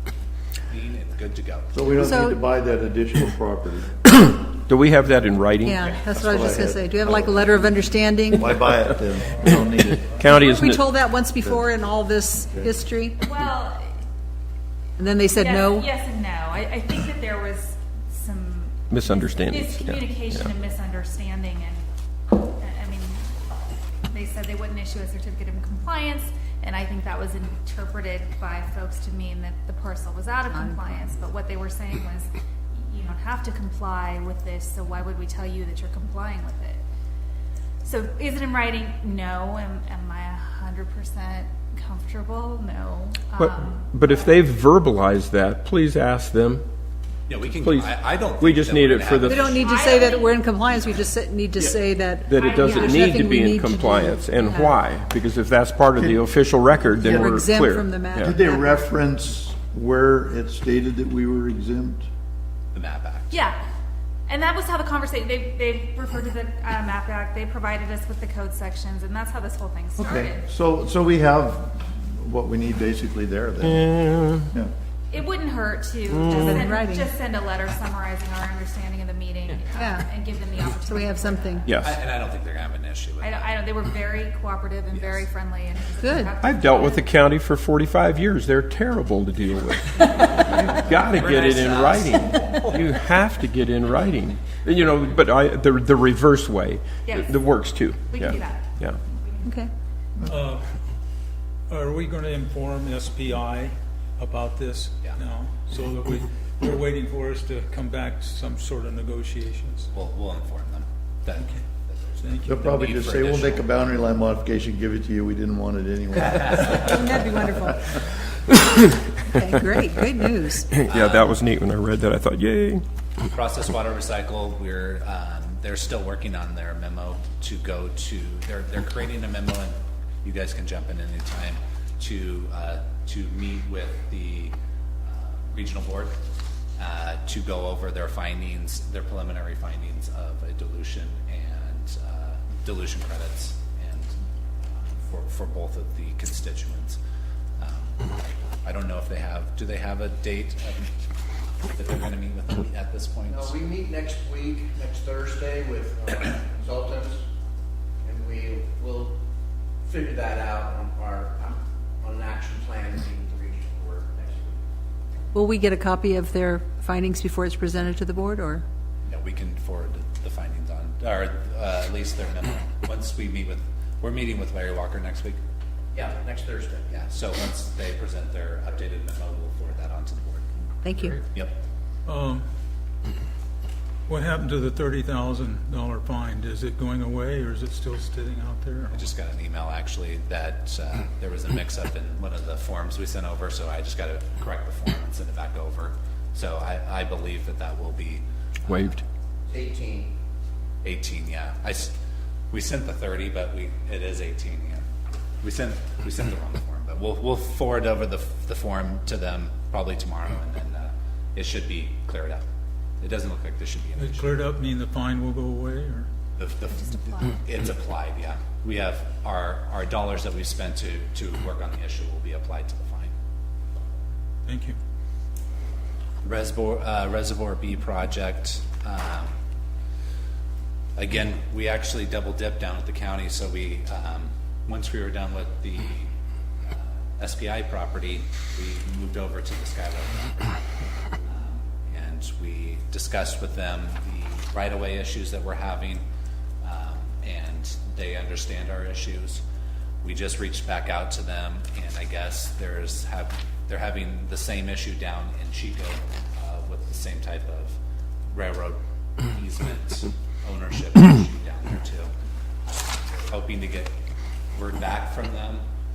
clean and good to go. So we don't So- need to buy that additional property. Do we have that in writing? Yeah, that's what I was what I just going to had. say. Do you have like a letter of understanding? Why buy it then? We don't need it. County Weren't isn't we it? told that once before in all this history? Well, And then they said yes, no? yes and no. I, I think that there was some Misunderstandings, yeah, miscommunication yeah. and misunderstanding, and I I mean, they said they wouldn't issue a certificate of compliance, and I think that was interpreted by folks to mean that the parcel was out of compliance. But what they were saying was, you don't have to comply with this, so why would we tell you that you're complying with it? So is it in writing? No. Am, am I hundred percent comfortable? No. But, Um, but if they've verbalized that, please ask them. Yeah, we can, Please. I, I don't. We think just that we're need it gonna for the- We have- don't need to I say don't that we're in compliance, we just sa- need to say that. that it doesn't there's need to nothing we be in need do. compliance, and why? Because if that's part of the official record, then You're we're exempt clear. from the map. Yeah. Did they reference where it stated that we were exempt? The map act. Yeah. And that was how the conversation, they, they referred to the uh, map act, they provided us with the code sections, and that's how this whole thing started. Okay, so, so we have what we need basically there then. Yeah. It wouldn't hurt to just in send, Mm. writing. just send a letter summarizing our understanding of the meeting um, Yeah. and give them the opportunity. So we have something. I- Yes. And I don't think they're gonna have an issue with I don't, that. I don't, they were very cooperative and very friendly and. Good. I've dealt with the county for 45 years. They're terrible to deal with. You've got to get it in writing. You have to get in writing. You know, but I, the, the reverse way, Yes. the works too. We can Yeah. do that. Yeah. Okay. Are we going to inform SPI about this Yeah. now? So that we, they're waiting for us to come back to some sort of negotiations. We'll, we'll inform them that. Thank you. They'll probably need just for say, we'll additional- make a boundary line modification, give it to you, we didn't want it anyway. That'd be wonderful. Okay, great, great news. Yeah, that was neat when I read that. I thought, yay. Process Water Recycle, we're, um, they're still working on their memo to go to, they're, they're creating a memo, and you guys can jump in anytime, to, uh, to meet with the uh, regional board, uh, to go over their findings, their preliminary findings of a dilution and uh, dilution credits, and uh, for, for both of the constituents. Um, I don't know if they have, do they have a date um, that they're gonna meet with them at this point? No, we meet next week, next Thursday with uh, consultants, and we will figure that out on our, on an action plan, meeting the regional board next week. Will we get a copy of their findings before it's presented to the board, or? Yeah, we can forward the findings on, or uh, at least their memo. Once we meet with, we're meeting with Larry Walker next week. Yeah, next Thursday. Yeah, so once they present their updated memo, we'll forward that on to the board. Thank you. Yep. Um, What happened to the $30,000 fine? Is it going away or is it still sitting out there? I just got an email actually that uh, there was a mix-up in one of the forms we sent over, so I just got to correct the form and send it back over. So I, I believe that that will be Waved. It's eighteen. 18, yeah. I, s- we sent the 30, but we, it is 18, yeah. We sent, we sent the wrong form, but we'll, we'll forward over the, the form to them probably tomorrow, and then uh, it should be cleared up. It doesn't look like there should be an It issue. cleared up, mean the fine will go away or? The- the- It's applied, yeah. We have, our, our dollars that we've spent to, to work on the issue will be applied to the fine. Thank you. Reservoir, uh, Reservoir B project, um, again, we actually double dipped down at the county, so we, um, once we were done with the uh, SPI property, we moved over to the Skyway property. Um, And we discussed with them the right-of-way issues that we're having, um, and they understand our issues. We just reached back out to them, and I guess there's, have, they're having the same issue down in Chico uh, with the same type of railroad easement ownership issue down there too. Hoping to get word back from them